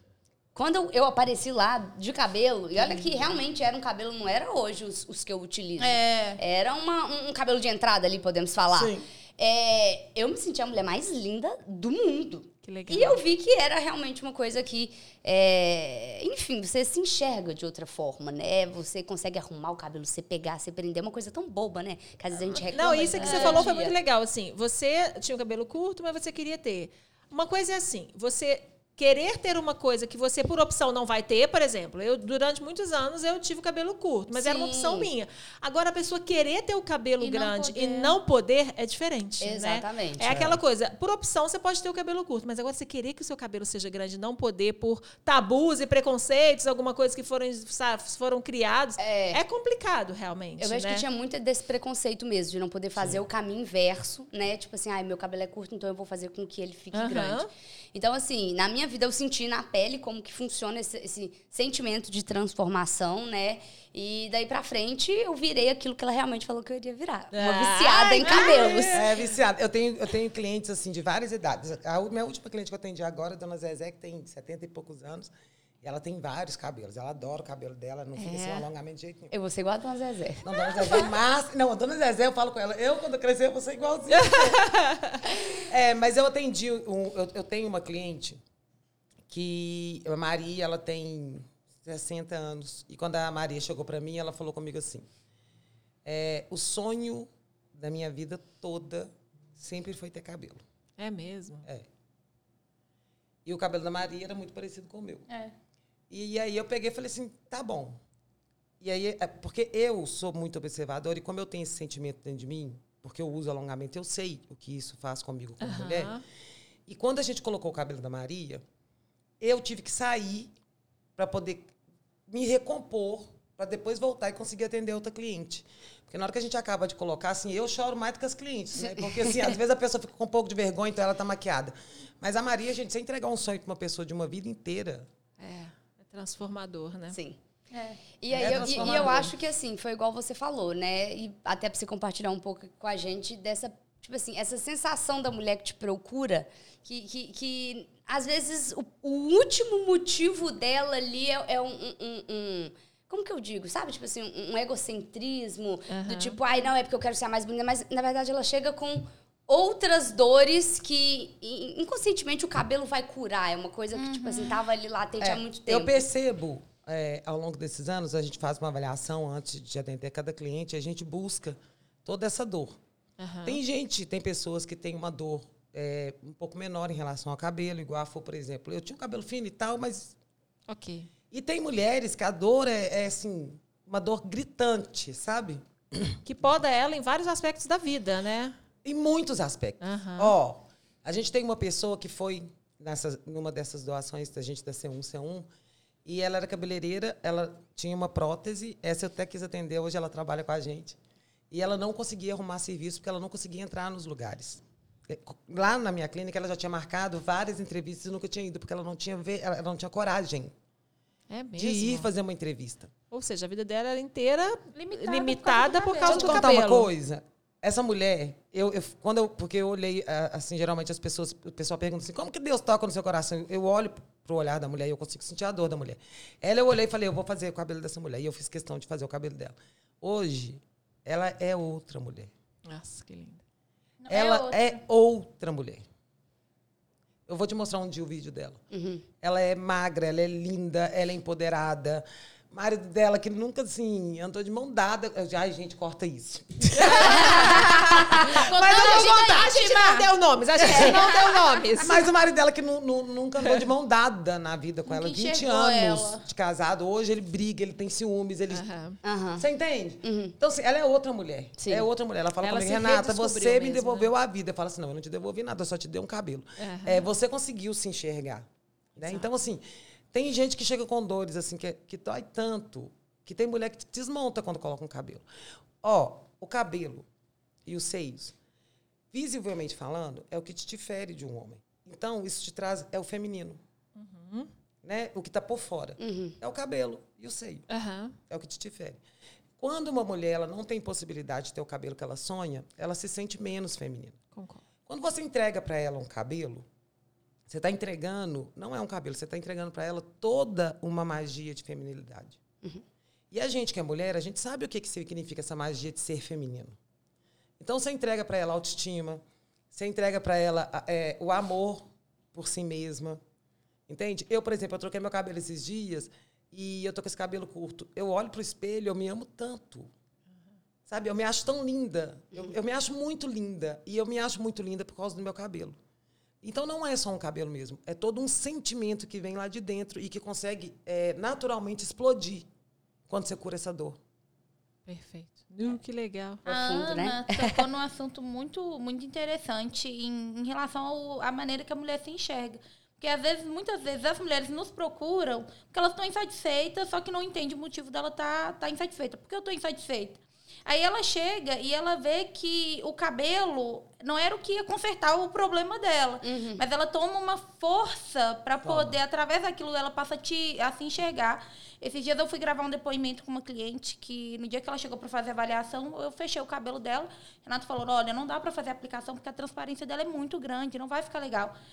quando eu, apareci lá de cabelo, e olha que realmente era um cabelo, não era hoje os, os que eu utilizo. É. Era uma- um, um cabelo de entrada ali, podemos falar. Sim. É, eu me senti a mulher mais linda do mundo. Que legal. E eu vi que era realmente uma coisa que, é, enfim, você se enxerga de outra forma, né? Você consegue arrumar o cabelo, você pegar, você prender, é uma coisa tão boba, né? Que às vezes a gente reclama. Não, isso é que do você falou foi muito legal. Assim, você tinha o cabelo curto, mas você queria ter. Uma coisa é assim, você querer ter uma coisa que você, por opção, não vai ter, por exemplo, eu, durante muitos anos, eu tive o cabelo curto, mas era uma Sim. opção minha. Agora, a pessoa querer ter o cabelo E não grande e poder. não poder é diferente. né? Exatamente. É aquela coisa, por opção, você pode ter o cabelo curto, mas agora você querer que o seu cabelo seja grande e não poder por tabus e preconceitos, alguma coisa que foram, sa- foram criados, é, complicado, realmente. Eu vejo né? que tinha muito desse preconceito mesmo, de não poder fazer o caminho inverso, né? Tipo assim, ai, meu cabelo é curto, então eu vou fazer com que ele fique Aham. grande. Então, assim, na minha vida eu senti na pele como que funciona esse, esse sentimento de transformação, né? E daí pra frente eu virei aquilo que ela realmente falou que eu iria virar. Uma Ah, viciada em cabelos. É, viciada. Eu tenho, eu tenho clientes, assim, de várias idades. A minha última cliente que eu atendi agora, a dona Zezé, que tem 70 e poucos anos. E ela tem vários cabelos. Ela adora o cabelo dela, não fica É. sem alongamento de jeito nenhum. Eu vou ser igual a Dona Zezé. Não, dona Zezé, é mas... Não, a dona Zezé, eu falo com ela, eu, quando eu crescer, eu vou ser igualzinha. é, mas eu atendi, um, eu, eu tenho uma cliente que, a Maria, ela tem 60 anos. E quando a Maria chegou para mim, ela falou comigo assim, é, o sonho da minha vida toda sempre foi ter cabelo. É mesmo? É. E o cabelo da Maria era muito parecido com o meu. É. E aí eu peguei e falei assim, tá bom. E aí, é porque eu sou muito observadora e como eu tenho esse sentimento dentro de mim, porque eu uso alongamento, eu sei o que isso faz comigo como Aham. mulher. E quando a gente colocou o cabelo da Maria, eu tive que sair para poder me recompor, para depois voltar e conseguir atender outra cliente. Porque na hora que a gente acaba de colocar, assim, eu choro mais do que as clientes, né? Porque, assim, às vezes a pessoa fica com um pouco de vergonha, então ela tá maquiada. Mas a Maria, gente, você entregar um sonho para uma pessoa de uma vida inteira, transformador, né? Sim. É. E, É aí, eu, e- eu acho que assim, foi igual você falou, né? E até pra você compartilhar um pouco com a gente dessa, tipo assim, essa sensação da mulher que te procura, que, que, que às vezes o, o último motivo dela ali é, é um, um- um- Como que eu digo? Sabe? Tipo assim, um, um egocentrismo, do Aham. tipo, ai, não, é porque eu quero ser a mais bonita, mas na verdade ela chega com outras dores que in- inconscientemente o cabelo vai curar. É uma coisa que, tipo assim, tava ali latente há É, muito tempo. Eu percebo, é, ao longo desses anos, a gente faz uma avaliação antes de atender cada cliente, a gente busca toda essa dor. Aham. Tem gente, tem pessoas que têm uma dor é, um pouco menor em relação ao cabelo, igual a Fô, por exemplo. Eu tinha um cabelo fino e tal, mas. Ok. E tem mulheres que a dor é, é, assim, uma dor gritante, sabe? Que poda ela em vários aspectos da vida, né? Em muitos aspectos. Ó, a gente tem uma pessoa que foi nessa, numa dessas doações da gente da C1, C1, e ela era cabeleireira, ela tinha uma prótese, essa eu até quis atender, hoje ela trabalha com a gente. E ela não conseguia arrumar serviço porque ela não conseguia entrar nos lugares. É, Lá na minha clínica, ela já tinha marcado várias entrevistas e nunca tinha ido, porque ela não tinha, ve- ela não tinha coragem É mesmo. de ir fazer uma entrevista. Ou seja, a vida dela era inteira Limitada limitada, por causa causa Deixa do eu cabelo. contar uma coisa. Essa mulher, eu, eu- quando eu, porque eu olhei, assim, geralmente as pessoas, o pessoal pergunta assim, como que Deus toca no seu coração? Eu olho pro olhar da mulher e eu consigo sentir a dor da mulher. Ela eu olhei e falei, eu vou fazer o cabelo dessa mulher. E eu fiz questão de fazer o cabelo dela. Hoje, ela é outra mulher. Nossa, que linda. Não, ela outra. é outra mulher. Eu vou te mostrar um dia o vídeo dela. Uhum. Ela é magra, ela é linda, ela é empoderada. O marido dela, que nunca, assim, andou de mão dada. Eu, Ai, gente, corta isso. Mas eu vou contar. A gente não deu nomes. A gente não deu nomes. Mas o marido dela, que nu- nu- nunca andou de mão dada na vida com Nunca ela, 20 enxergou anos ela. de casado. Hoje ele briga, ele tem ciúmes, ele. Aham. Você entende? Então, assim, ela é outra mulher. Sim. É outra mulher. Ela fala Ela comigo, Renata, você me mesmo, devolveu a vida. Eu falo assim, não, eu não te devolvi nada, eu só te dei um cabelo. É, você conseguiu se enxergar. né? Então, assim, tem gente que chega com dores, assim, que, que dói tanto, que tem mulher que desmonta quando coloca um cabelo. Ó, o cabelo e os seios, visivelmente falando, é o que te difere de um homem. Então, isso te traz, é o feminino. Né? O que está por fora. É o cabelo e o seio. Aham. É o que te difere. Quando uma mulher ela não tem possibilidade de ter o cabelo que ela sonha, ela se sente menos feminina. Concordo. Quando você entrega para ela um cabelo, você está entregando, não é um cabelo, você está entregando para ela toda uma magia de feminilidade. E a gente que é mulher, a gente sabe o que, que significa essa magia de ser feminino. Então você entrega para ela autoestima, você entrega para ela é, o amor por si mesma. Entende? Eu, por exemplo, eu troquei meu cabelo esses dias e eu tô com esse cabelo curto. Eu olho pro espelho, eu me amo tanto. Sabe? Eu me acho tão linda. Eu, eu me acho muito linda. E eu me acho muito linda por causa do meu cabelo. Então não é só um cabelo mesmo. É todo um sentimento que vem lá de dentro e que consegue é, naturalmente explodir quando você cura essa dor. Perfeito. Uh, que legal. A Profundo, né? Ana tocou num assunto muito, muito interessante em, em relação à maneira que a mulher se enxerga. Porque às vezes, muitas vezes, as mulheres nos procuram porque elas estão insatisfeitas, só que não entendem o motivo dela estar tá, tá insatisfeita. Por que eu estou insatisfeita? Aí ela chega e ela vê que o cabelo não era o que ia consertar o problema dela. Uhum. Mas ela toma uma força para poder, através daquilo, ela passa a, te, a se enxergar. Esses dias eu fui gravar um depoimento com uma cliente que, no dia que ela chegou para fazer a avaliação, eu fechei o cabelo dela. Renato falou: olha, não dá para fazer a aplicação porque a transparência dela é muito grande, não vai ficar legal.